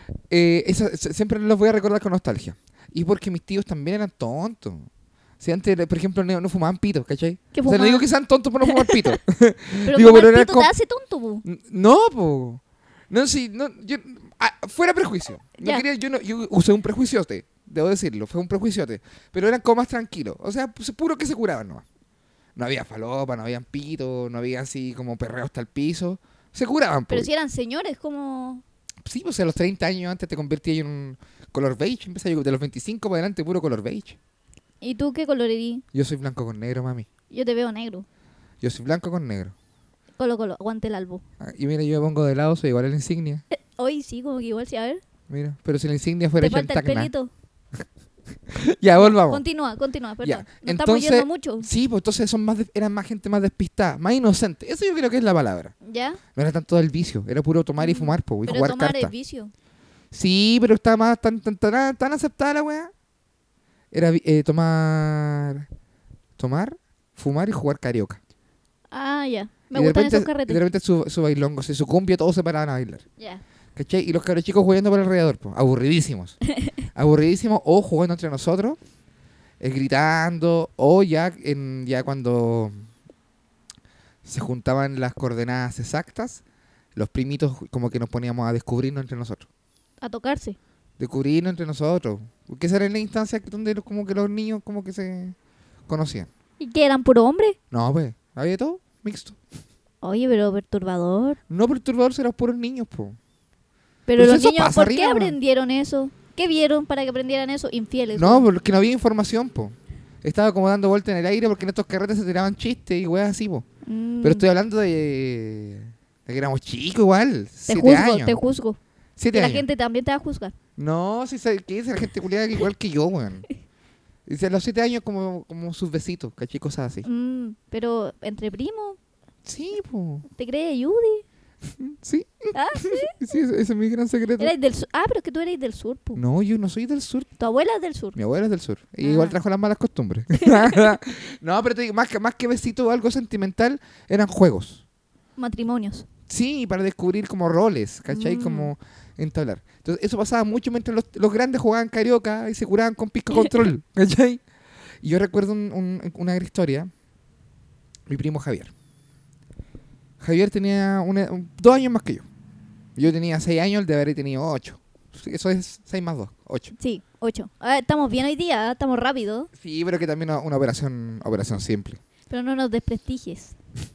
eh, esa- se- siempre los voy a recordar con nostalgia. Y porque mis tíos también eran tontos. Si antes, por ejemplo, no, no fumaban pitos, ¿cachai? ¿Qué O sea, no fumaban? digo que sean tontos por no fumar pitos. Pero Digo, como pero el era pito como- te hace tonto, bu. N- No, po. No, sí, no, yo, ah, fuera prejuicio. No Ya. quería, yo, no, yo usé un prejuiciote, debo decirlo, fue un prejuiciote. Pero eran como más tranquilos. O sea, pues, puro que se curaban nomás. No había falopa, no habían pito, no había así como perreo hasta el piso. Se curaban, po. Pero si eran señores, como... Sí, pues a los 30 años antes te convertí en un color beige. Empecé yo de los 25 para adelante, puro color beige. ¿Y tú qué color eres? Yo soy blanco con negro, mami. Yo te veo negro. Yo soy blanco con negro. Colo, colo, aguante el albo. Ah, Y mira, yo me pongo de lado, soy igual a la insignia. Hoy sí, como que igual sí, a ver. Mira, pero si la insignia fuera Te hecha en falta el Tacna. pelito. Ya, volvamos. Continúa, continúa, perdón. Ya, No estamos entonces- yendo mucho. Sí, pues entonces son más de- eran más gente más despistada, más inocente. Eso yo creo que es la palabra. ¿Ya? No era tanto del vicio, era puro tomar y fumar, po, y Mm. Pero jugar tomar es cartas. vicio. Sí, pero estaba más tan, tan, tan, tan aceptada la weá. Era vi- eh, tomar. Tomar, fumar y jugar carioca. Ah, ya. Me Y de gustan repente- esos y carretes. De repente su, su bailongo, se su cumbia, todos se paraban a bailar. Ya. ¿Cachai? Y los cabros chicos jugando por alrededor, po, aburridísimos. aburridísimos, o jugando entre nosotros, eh, gritando, o ya, en, ya cuando se juntaban las coordenadas exactas, los primitos como que nos poníamos a descubrirnos entre nosotros. A tocarse. Descubrirnos entre nosotros. Porque esa era la instancia que- donde los- como que los niños como que se conocían. ¿Y que eran puro hombre? No, pues, había de todo, mixto. Oye, pero perturbador. No perturbadores eran puros niños, po. Pero Pues los eso niños, pasa ¿por qué arriba, ¿no? aprendieron eso? ¿Qué vieron para que aprendieran eso? Infieles. pues. No, weón. porque no había información, po. Estaba como dando vuelta en el aire porque en estos carretes se tiraban chistes y weas así, po. Mm, Pero estoy hablando de, de que éramos chicos igual. Te Siete juzgo, años. te juzgo. Siete Que la años. gente también te va a juzgar. No, si se que es la gente culiada igual que yo, weón. Dice, a los siete años como, como sus besitos, caché cosas así. Mm, pero entre primos, Sí, po. ¿te crees Judy? Sí, Ah, sí. sí, ese, ese es mi gran secreto. Erais del sur. Ah, pero es que tú eres del sur, po. No, yo no soy del sur. Tu abuela es del sur. Mi abuela es del sur. Y Ah. igual trajo las malas costumbres. no, pero te digo, más que, más que besito o algo sentimental, eran juegos. Matrimonios. Sí, para descubrir como roles, ¿cachai? Mm. Como entablar. Entonces, eso pasaba mucho mientras los, los grandes jugaban carioca y se curaban con pisco control, ¿cachai? Y yo recuerdo un- un- una gran historia. Mi primo Javier. Javier tenía una- un- dos años más que yo. Yo tenía seis años, el de haber tenido ocho. Sí, Eso es seis más dos, ocho. Sí, ocho. Ah, estamos bien hoy día, ah, estamos rápido. Sí, pero que también una, una operación operación simple. Pero no nos desprestigies.